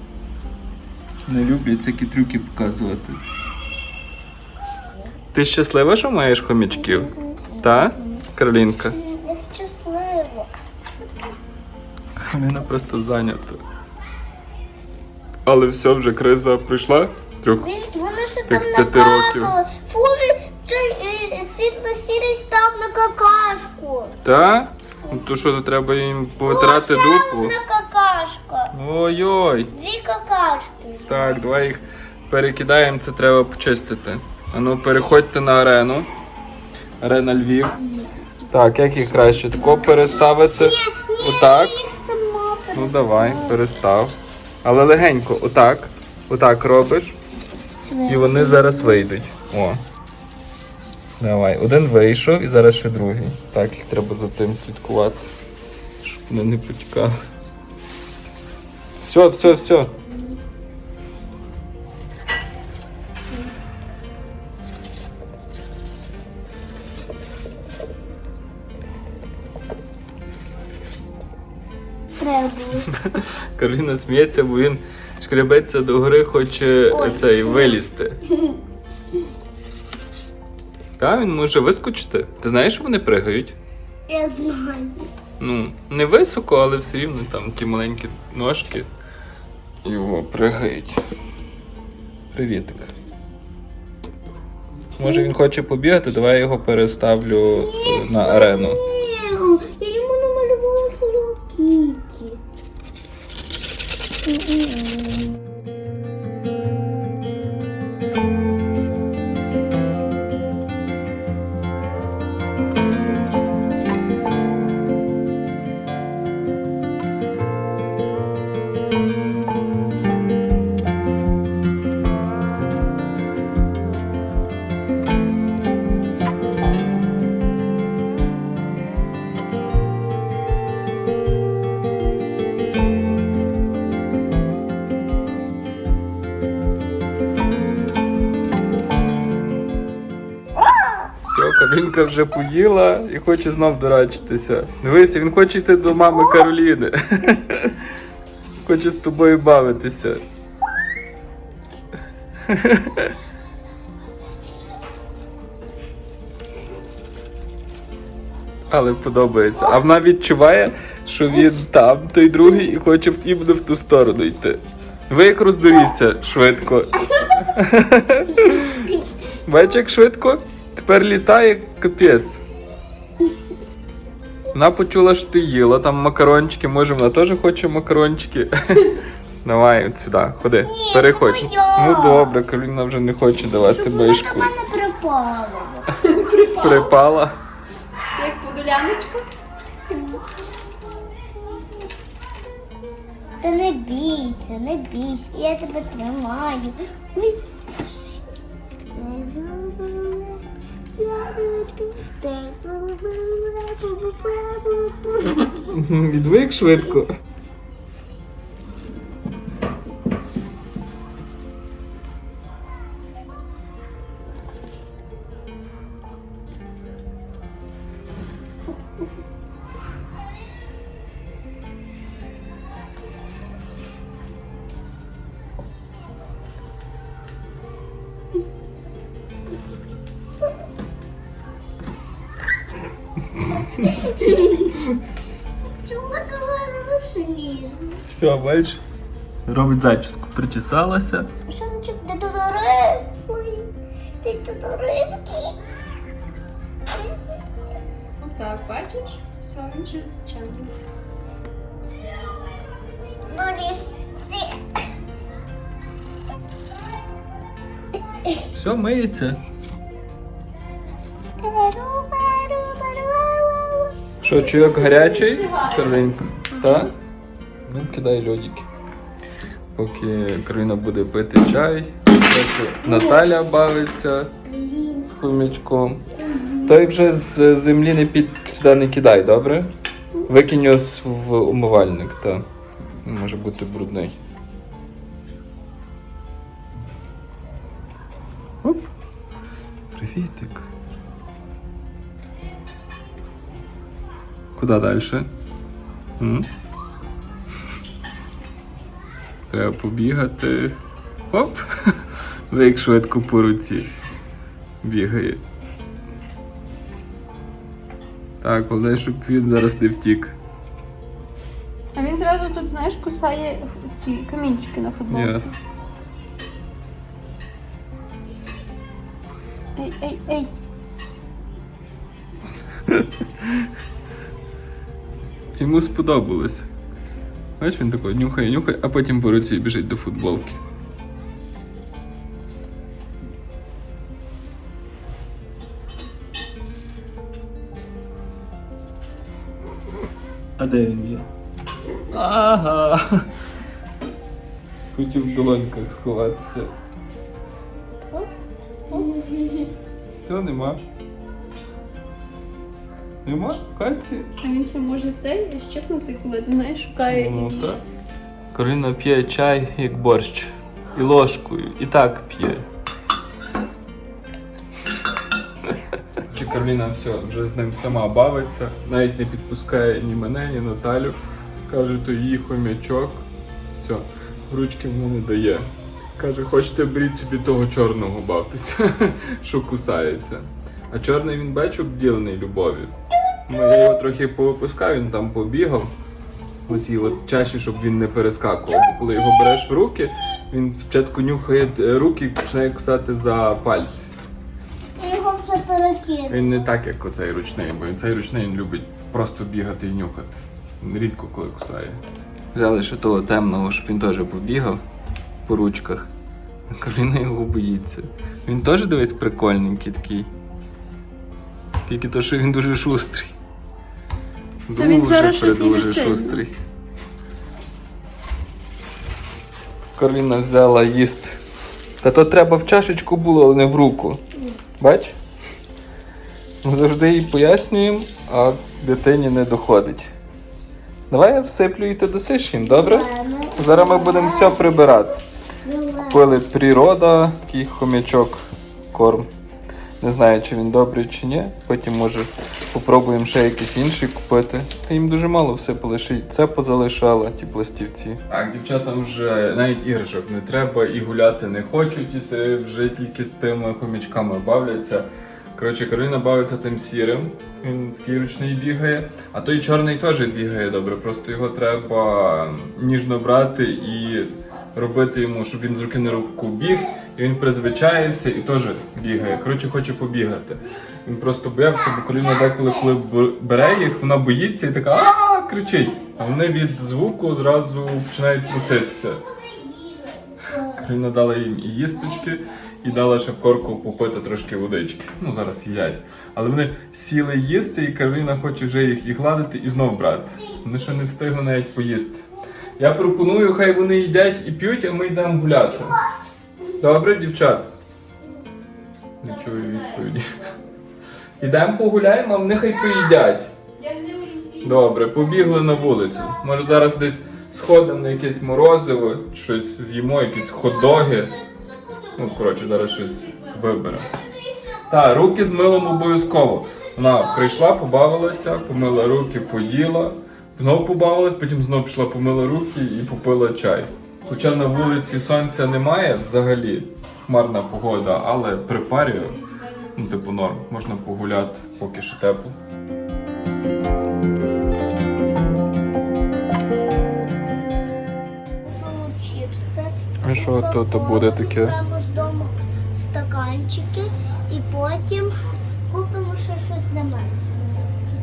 Не люблять всякі трюки показувати. Ти щаслива, що маєш хомячків? Та? Каролінка? Я щаслива. Кароліна просто зайнята. Але все, вже криза пройшла. Трьох. Він, воно ще Тих там п'яти років. накапало. Фу, він- той е, світло-сірий став на какашку. Та? Ну то що, то треба їм повитирати О, ще дупу. одна какашка. Ой-ой. Дві какашки. Так, давай їх перекидаємо, це треба почистити. Ану, переходьте на арену. Арена Львів. Так, як їх краще? Тако переставити. Отак. Ну давай, перестав. Але легенько, отак. Отак робиш. І вони зараз вийдуть. О. Давай, один вийшов і зараз ще другий. Так, їх треба за тим слідкувати, щоб вони не потікали. Все, все, все. Треба. Кароліна сміється, бо він шкребеться до гори, хоче Ой. цей вилізти. Та, він може вискочити. Ти знаєш, що вони пригають? Я знаю. Ну, не високо, але все рівно там ті маленькі ножки. Його пригають. Привітик. Може він хоче побігати, давай я його переставлю е, на арену. Все, вже поїла і хоче знов дорачитися. Дивися, він хоче йти до мами Кароліни. Хоче з тобою бавитися. Але подобається. А вона відчуває, що він там, той другий, і хоче в- іменно в ту сторону йти. Ви як роздурівся швидко. Бачиш, як швидко? Тепер літає капець. Вона почула, що ти їла там макарончики, може вона теж хоче макарончики. Давай от сюди, ходи, Ні, переходь. це моя. Ну добре, Кароліна вже не хоче давати Щоб вона до мене припала. Припала. Як подоляночка? Та не бійся, не бійся, я тебе тримаю. Ой, Відвик швидко. Все, бачиш? Робить зачіску, причесалася. Шанчик, ти тут рис мій. Ти тут риски. Отак, бачиш? Все, він же чемний. Все, миється. Що, чайок гарячий? Встигаю. Так? Ну, кидай льодики. Поки Кароліна буде пити чай. Наталя бавиться з хомячком. Той вже з землі не під сюди не кидай, добре? Викинь його в умивальник, так. Може бути брудний. Оп. Привітик. Куди далі? Треба побігати. Оп! Ви як швидко по руці бігає. Так, головне, щоб він зараз не втік. А він зразу тут, знаєш, кусає ці камінчики на футболці. Yes. Ей, ей, ей. Йому сподобалось. Бачиш, він такий нюхає, нюхає, а потім по руці біжить до футболки. А де він є? Ага. Хотів в долоньках сховатися. Все, нема. Нема? Каці? А він ще може цей щепнути, коли ти знаєш, шукає. Ну так. Кароліна п'є чай як борщ. І ложкою. І так п'є. Чи Кароліна все, вже з ним сама бавиться, навіть не підпускає ні мене, ні Наталю. Каже, то її хомячок. Все, ручки в мене дає. Каже, хочете беріть собі того чорного бавтеся, що кусається. А чорний він бачу обділений любов'ю. Ну, я його трохи повипускав, він там побігав. Оцій от чаші, щоб він не перескакував. Бо коли його береш в руки, він спочатку нюхає е, руки і починає кусати за пальці. Його вже перекину. Він не так, як оцей ручний, бо цей ручний він любить просто бігати і нюхати. Він рідко коли кусає. Взяли ще того темного, щоб він теж побігав по ручках. А Кароліна його боїться. Він теж дивись прикольненький такий. Тільки то, що він дуже шустрий. Та він зараз щось дуже шустрий. Кароліна взяла їсти. Та то треба в чашечку було, але не в руку. Бач? Ми завжди їй пояснюємо, а дитині не доходить. Давай я всиплю і ти досиш їм, добре? Зараз ми будемо все прибирати. Купили природа, такий хомячок, корм. Не знаю, чи він добрий чи ні. Потім може попробуємо ще якийсь інший купити. Та їм дуже мало все полишить. Це позалишала, ті пластівці. Так, дівчатам вже навіть іграшок не треба і гуляти не хочуть іти, вже тільки з тими хомячками бавляться. Коротше, Кароліна бавиться тим сірим. Він такий ручний бігає. А той чорний теж бігає добре, просто його треба ніжно брати і робити йому, щоб він з руки на руку біг, і він призвичаєвся і теж бігає. Коротше, хоче побігати. Він просто боявся, бо Кароліна деколи, коли бере їх, вона боїться і така а кричить. А вони від звуку зразу починають проситися. Кароліна дала їм і їсточки, і дала ще в корку попити трошки водички. Ну, зараз їдять. Але вони сіли їсти, і Кароліна хоче вже їх і гладити, і знов брати. Вони ще не встигли навіть поїсти. Я пропоную, хай вони їдять і п'ють, а ми йдемо гуляти. Добре, дівчат? Не чую відповіді. Ідемо погуляємо, а вони хай поїдять. Добре, побігли на вулицю. Може зараз десь сходимо на якесь морозиво, щось з'їмо, якісь хот-доги. Ну, коротше, зараз щось виберемо. Так, руки з милом обов'язково. Вона прийшла, побавилася, помила руки, поїла, знову побавилась, потім знову пішла, помила руки і попила чай. Хоча на вулиці сонця немає взагалі, хмарна погода, але при парі, ну, типу норм, можна погуляти, поки ще тепло. Купимо чіпси. А що то, то буде таке? Візьмемо з дому стаканчики і потім купимо ще щось для мене.